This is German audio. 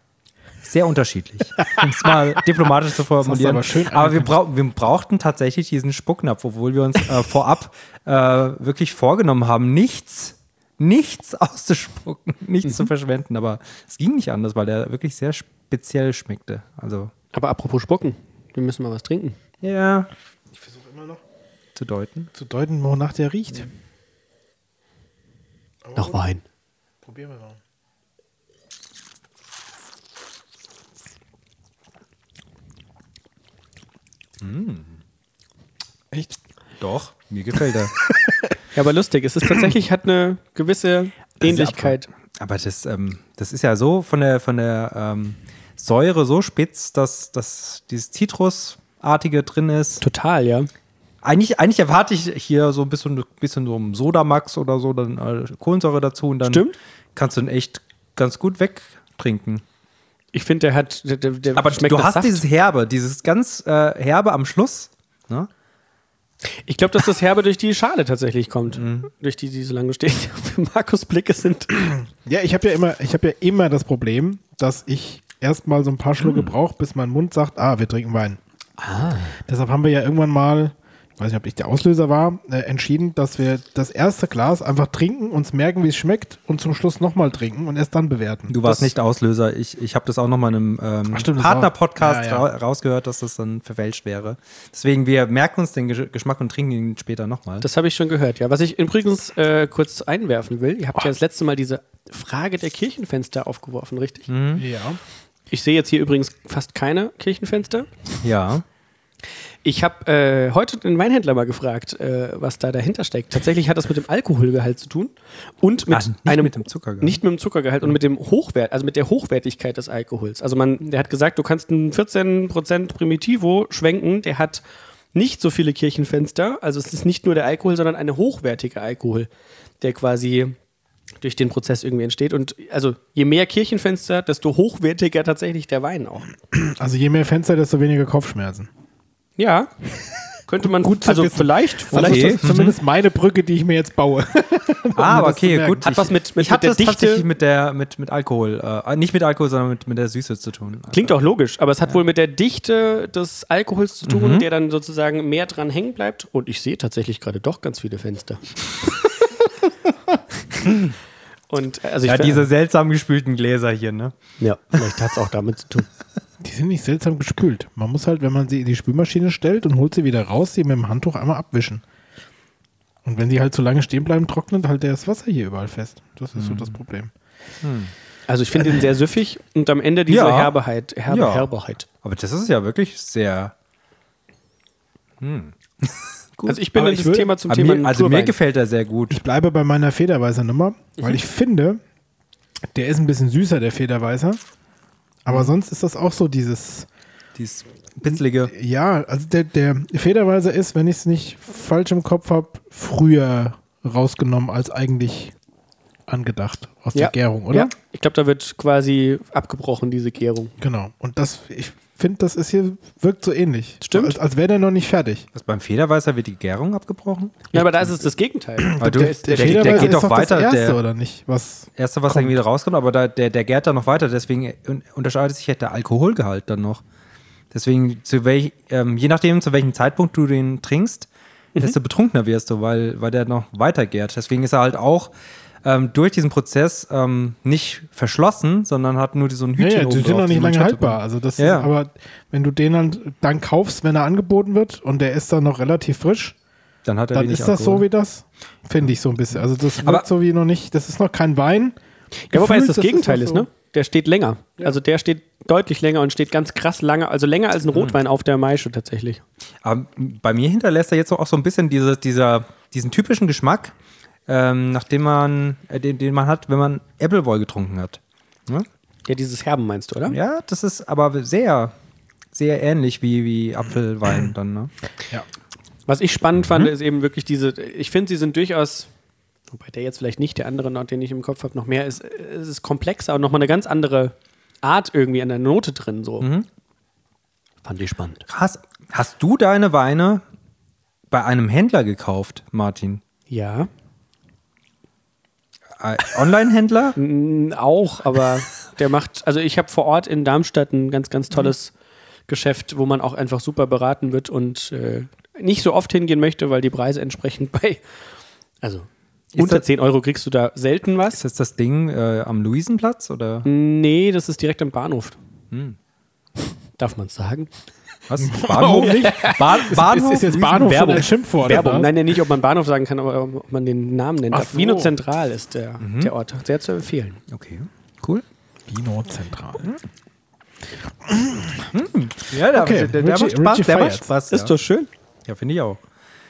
sehr unterschiedlich, um es mal diplomatisch zu formulieren. aber schön aber wir, brau wir brauchten tatsächlich diesen Spucknapf, obwohl wir uns äh, vorab äh, wirklich vorgenommen haben, nichts nichts auszuspucken, nichts Mhm. zu verschwenden. Aber es ging nicht anders, weil der wirklich sehr speziell schmeckte. Also, Aber apropos Spucken, wir müssen mal was trinken. ja, Ich versuche immer noch zu deuten. zu deuten, wonach der riecht. Nach Wein. Probieren wir mal. Echt? Doch, mir gefällt er. Ja, aber lustig, es ist tatsächlich, hat eine gewisse Ähnlichkeit. Aber das, ähm, das ist ja so von der, von der ähm, Säure so spitz, dass, dass dieses Zitrusartige drin ist. Total, ja. Eigentlich, eigentlich erwarte ich hier so ein bisschen, bisschen so ein Sodamax oder so, dann äh, Kohlensäure dazu und dann Stimmt. kannst du ihn echt ganz gut wegtrinken. Ich finde, der hat, der, der- der Aber schmeckt du nach hast Saft. dieses Herbe, dieses ganz äh, Herbe am Schluss. Ne? Ich glaube, dass das Herbe durch die Schale tatsächlich kommt. Durch die, die so lange steht. Markus Blicke sind. Ja, ich habe ja immer, ich habe ja immer das Problem, dass ich erstmal so ein paar Schlucke Hm. brauche, bis mein Mund sagt, ah, wir trinken Wein. Ah. Deshalb haben wir ja irgendwann mal, ich weiß nicht, ob ich der Auslöser war, äh, entschieden, dass wir das erste Glas einfach trinken, uns merken, wie es schmeckt und zum Schluss nochmal trinken und erst dann bewerten. Du warst das, nicht Auslöser. Ich, ich habe das auch noch mal in einem ähm, Ach, stimmt, das Partner-Podcast war- ra rausgehört, dass das dann verfälscht wäre. Deswegen, wir merken uns den Gesch Geschmack und trinken ihn später nochmal. Das habe ich schon gehört, ja. Was ich übrigens äh, kurz einwerfen will, ihr habt ja das letzte Mal diese Frage der Kirchenfenster aufgeworfen, richtig? Hm. Ja. Ich sehe jetzt hier übrigens fast keine Kirchenfenster. Ja. Ich habe äh, heute den Weinhändler mal gefragt, äh, was da dahinter steckt. Tatsächlich hat das mit dem Alkoholgehalt zu tun und mit Ah, nicht einem mit dem Zuckergehalt. nicht mit dem Zuckergehalt und mit dem Hochwert, also mit der Hochwertigkeit des Alkohols. Also man, der hat gesagt, du kannst einen 14 Primitivo schwenken, der hat nicht so viele Kirchenfenster, also es ist nicht nur der Alkohol, sondern eine hochwertige Alkohol, der quasi durch den Prozess irgendwie entsteht und also je mehr Kirchenfenster, desto hochwertiger tatsächlich der Wein auch. Also je mehr Fenster, desto weniger Kopfschmerzen. Ja. Könnte man Gut gut, zu also wissen. vielleicht, vielleicht Okay. Mhm. Also das ist zumindest meine Brücke, die ich mir jetzt baue. Um Ah, aber das zu okay, merken. gut. Hat was mit- mit- ich hatte mit der das Dichte- tatsächlich mit der mit, mit Alkohol, äh, nicht mit Alkohol, sondern mit, mit der Süße zu tun. Klingt auch logisch, aber es hat wohl mit der Dichte des Alkohols zu Mhm. tun, der dann sozusagen mehr dran hängen bleibt. Und ich sehe tatsächlich gerade doch ganz viele Fenster. Und äh, also ich ja, ver- diese seltsam gespülten Gläser hier, ne? ja, vielleicht hat es auch damit zu tun. Die sind nicht seltsam gespült. Man muss halt, wenn man sie in die Spülmaschine stellt und holt sie wieder raus, sie mit dem Handtuch einmal abwischen. Und wenn sie halt zu lange stehen bleiben, trocknet halt das Wasser hier überall fest. Das ist so Mhm. das Problem. Also ich finde ihn sehr süffig und am Ende diese Ja. Herbeheit, Herbe, Ja. Herbeheit. Aber das ist ja wirklich sehr. Hm. Gut. Also ich bin Aber in ich das würde- Thema zum Aber Thema mir, also mir Naturwein. gefällt er sehr gut. Ich bleibe bei meiner Federweißer-Nummer, weil Mhm. ich finde, der ist ein bisschen süßer, der Federweißer. Aber Mhm. sonst ist das auch so dieses, Dieses pinselige. ja, also der, der Federweißer ist, wenn ich es nicht falsch im Kopf habe, früher rausgenommen als eigentlich angedacht aus ja. der Gärung, oder? Ja. Ich glaube, da wird quasi abgebrochen, diese Gärung. Genau. Und das, ich finde, das ist hier, wirkt so ähnlich. Stimmt. Als, als wäre der noch nicht fertig. Was beim Federweißer wird die Gärung abgebrochen? Ja, aber da ist es das Gegenteil. Weil du, der, der, der, Federweißer geht ist doch weiter. Das erste, der oder nicht? Was? erste, was irgendwie rauskommt, aber da, der, der gärt dann noch weiter. Deswegen un- unterscheidet sich halt der Alkoholgehalt dann noch. Deswegen, zu welch, ähm, je nachdem, zu welchem Zeitpunkt du den trinkst, Mhm. desto betrunkener wirst du, weil, weil der noch weiter gärt. Deswegen ist er halt auch ähm, durch diesen Prozess ähm, nicht verschlossen, sondern hat nur so ein Ja, Hütchen. ja, die oben sind drauf, noch nicht oh die man lange Schatten- haltbar. Also das Ja. ist, aber wenn du den dann, dann kaufst, wenn er angeboten wird und der ist dann noch relativ frisch, Dann hat er dann wenig ist das Alkohol. so wie das. Finde ich so ein bisschen. Also das wirkt Aber- so wie noch nicht, das ist noch kein Wein. Ja, wobei es Gefühlt, das Gegenteil noch ist, so- ne? Der steht länger. Also der steht deutlich länger und steht ganz krass lange, also länger als ein Rotwein auf der Maische tatsächlich. Aber Ähm, bei mir hinterlässt er jetzt auch so ein bisschen diese, dieser, diesen typischen Geschmack, ähm, nachdem man, äh, den, den man hat, wenn man Appleboy getrunken hat. Ne? Ja, dieses Herben meinst du, oder? Ja, das ist aber sehr, sehr ähnlich wie, wie Apfelwein dann. Ne? Was ich spannend fand, ist eben wirklich diese, ich finde, sie sind durchaus, wobei der jetzt vielleicht nicht der andere Nord, den ich im Kopf habe, noch mehr ist, es ist komplexer und nochmal eine ganz andere Art irgendwie an der Note drin so. Fand ich spannend. Hast, hast du deine Weine bei einem Händler gekauft, Martin? Ja, Äh, Online-Händler? Mm, auch, aber der macht, also ich habe vor Ort in Darmstadt ein ganz, ganz tolles Mhm. Geschäft, wo man auch einfach super beraten wird und äh, nicht so oft hingehen möchte, weil die Preise entsprechend bei, also Unter 10 Euro kriegst du da selten was. Ist das das Ding äh, am Luisenplatz oder Nee, das ist direkt am Bahnhof. Hm. Darf man sagen? was? Bahnhof? Bahn, Bahnhof? Ist jetzt Bahnhof schon Werbung. ein Schimpfwort? Werbung. oder? Nein, nein, nicht, ob man Bahnhof sagen kann, aber ob man den Namen nennt. Ach Ach, so. Wiener Zentral ist der, Mhm. der Ort. Sehr zu empfehlen. Okay, cool. Kinozentral. Ja, der, Okay, der, der, Richie- macht Spaß. Richie Der macht feiert's. Spaß. Ist ja. doch schön. ja, finde ich auch.